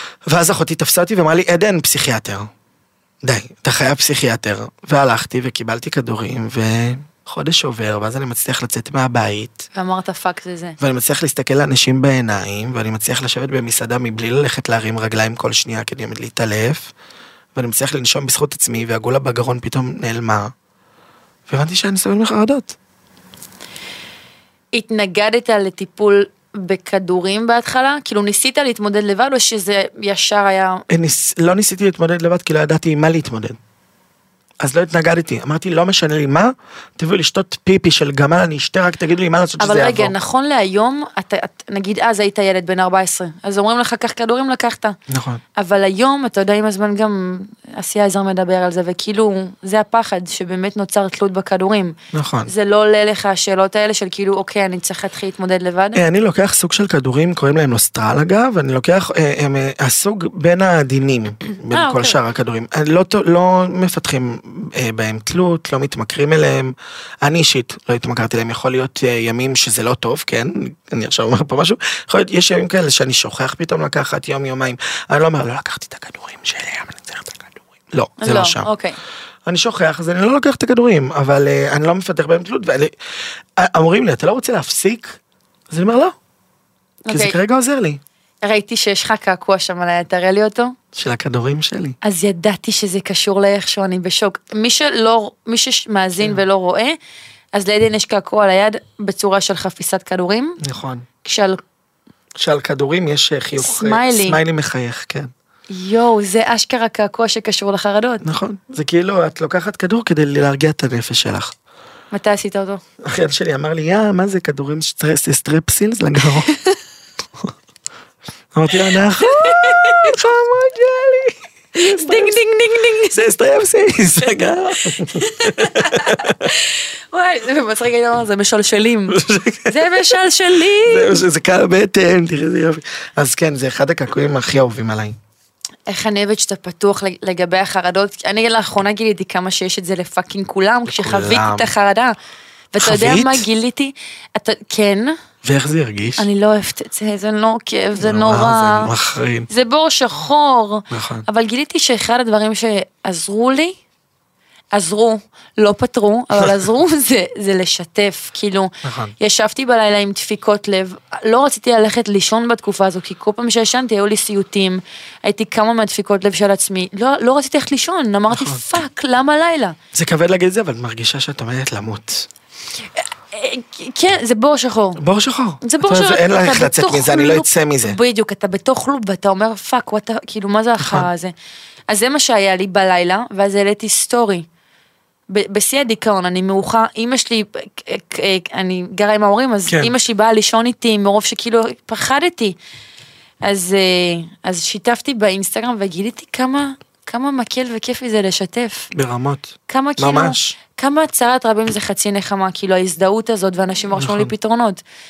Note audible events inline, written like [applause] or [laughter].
ואז אחותי תפסה אותי ואמרה לי, עדן, פסיכיאטר. די, אתה חייב פסיכיאטר. והלכתי וקיבלתי כדורים, וחודש עובר, ואז אני מצליח לצאת מהבית, ואמרת פאק זה זה. ואני מצליח להסתכל לאנשים בעיניים, ואני מצליח לשבת במסעדה מבלי ללכת להרים רגליים כל שנייה כדי להתעלף, ואני מצליח לנשום בזכות עצמי, והגולה בגרון פתאום נעלמה. והבנתי שאני סובל מחרדות. התנגדת לטיפול בכדורים בהתחלה? כאילו ניסית להתמודד לבד או שזה ישר היה... אה, ניס, לא ניסיתי להתמודד לבד כי לא ידעתי עם מה להתמודד. אז לא התנגדתי, אמרתי לא משנה לי מה, תביאו לי שתות פיפי של גמל, אני אשתה, רק תגידו לי מה לעשות שזה אבל רגע, יעבור. נכון להיום, אתה, את, נגיד אז היית ילד בן 14, אז אומרים לך, קח כדורים, לקחת. נכון. אבל היום, אתה יודע, עם הזמן גם אסיה עזר מדבר על זה, וכאילו, זה הפחד שבאמת נוצר תלות בכדורים. נכון. זה לא עולה לך השאלות האלה של כאילו, אוקיי, אני צריך להתחיל להתמודד לבד? אה, אני לוקח סוג של כדורים, קוראים להם לוסטרל אגב, אני לוקח, אה, הם, אה, הסוג בין [clears throat] העדינים, בין אה, כל אוקיי. שאר הכדורים. אה, לא, ת- לא מפתחים אה, בהם תלות, לא מתמכרים אליהם. אני אישית לא התמכרתי אליהם, יכול להיות אה, ימים שזה לא טוב, כן? אני עכשיו אומר פה משהו, יכול להיות, יש ימים כאלה שאני שוכח פתאום לקחת יום, יומיים. אני לא אומר, לא לקחתי את הכדורים שלי, היום אני צריך את הכדורים. לא, זה לא, שם. אוקיי. אני שוכח, אז אני לא לוקח את הכדורים, אבל אה, אני לא מפתח בהם תלות, ואני... אה, אומרים לי, אתה לא רוצה להפסיק? אז אני אומר, לא. כי זה אוקיי. כרגע עוזר לי. ראיתי שיש לך קעקוע שם על היד, תראה לי אותו. של הכדורים שלי. אז ידעתי שזה קשור לאיכשהו, אני בשוק. מי שלא, מי שמאזין כן. ולא רואה, אז לעדן יש קעקוע על היד בצורה של חפיסת כדורים, נכון. כשעל... שעל כדורים יש אה, חיוך... אה, סמיילי. סמיילי מחייך, כן. יואו, זה אשכרה קעקוע שקשור לחרדות. נכון. זה כאילו, את לוקחת כדור כדי להרגיע את הנפש שלך. מתי עשית אותו? אחיין שלי אמר לי, יא, מה זה כדורים סטרס- סטרפסילס לגרון? [laughs] אמרתי לו, [laughs] נכון, חמוד שלי. דינג דינג דינג דינג. זה סטרפסילס לגרון. וואי, זה מצחיק, אני אומר, זה משלשלים. זה משלשלים. זהו, שזה קל בטן, תראה איזה יופי. אז כן, זה אחד הקעקועים הכי אהובים עליי. איך אני אוהבת שאתה פתוח לגבי החרדות. אני לאחרונה גיליתי כמה שיש את זה לפאקינג כולם, כשחוויתי את החרדה. ואתה יודע חווית? מה גיליתי? אתה, כן. ואיך זה ירגיש? אני לא אוהבת את זה, זה לא כאב, זה נורא. זה מחריד. זה בור שחור. נכון. אבל גיליתי שאחד הדברים שעזרו לי, עזרו, לא פתרו, [laughs] אבל עזרו, זה, זה לשתף. כאילו, נכון. ישבתי בלילה עם דפיקות לב, לא רציתי ללכת לישון בתקופה הזו, כי כל פעם שישנתי היו לי סיוטים, הייתי כמה מהדפיקות לב של עצמי, לא, לא רציתי ללכת לישון, אמרתי, נכון. פאק, למה לילה? זה כבד להגיד את זה, אבל את מרגישה שאת עומדת למות. אה, כן, זה בור שחור. בור שחור. זה את בור אומרת, שחור, אין לה אתה איך לצאת בתוך מזה, אני לא לופ. אצא מזה. בדיוק, אתה בתוך לופ ואתה אומר פאק, וואטה, כאילו מה זה נכון. החרא הזה. אז זה מה שהיה לי בלילה, ואז העליתי סטורי. ב- בשיא הדיכאון, אני מאוחה, אימא שלי, אה, אה, אני גרה עם ההורים, אז כן. אימא שלי באה לישון איתי מרוב שכאילו פחדתי. אז, אה, אז שיתפתי באינסטגרם וגיליתי כמה כמה מקל וכיפי זה לשתף. ברמות. כמה כאילו, ממש. כמה צרת רבים זה חצי נחמה, כאילו ההזדהות הזאת, ואנשים רשמו לי נכון. פתרונות.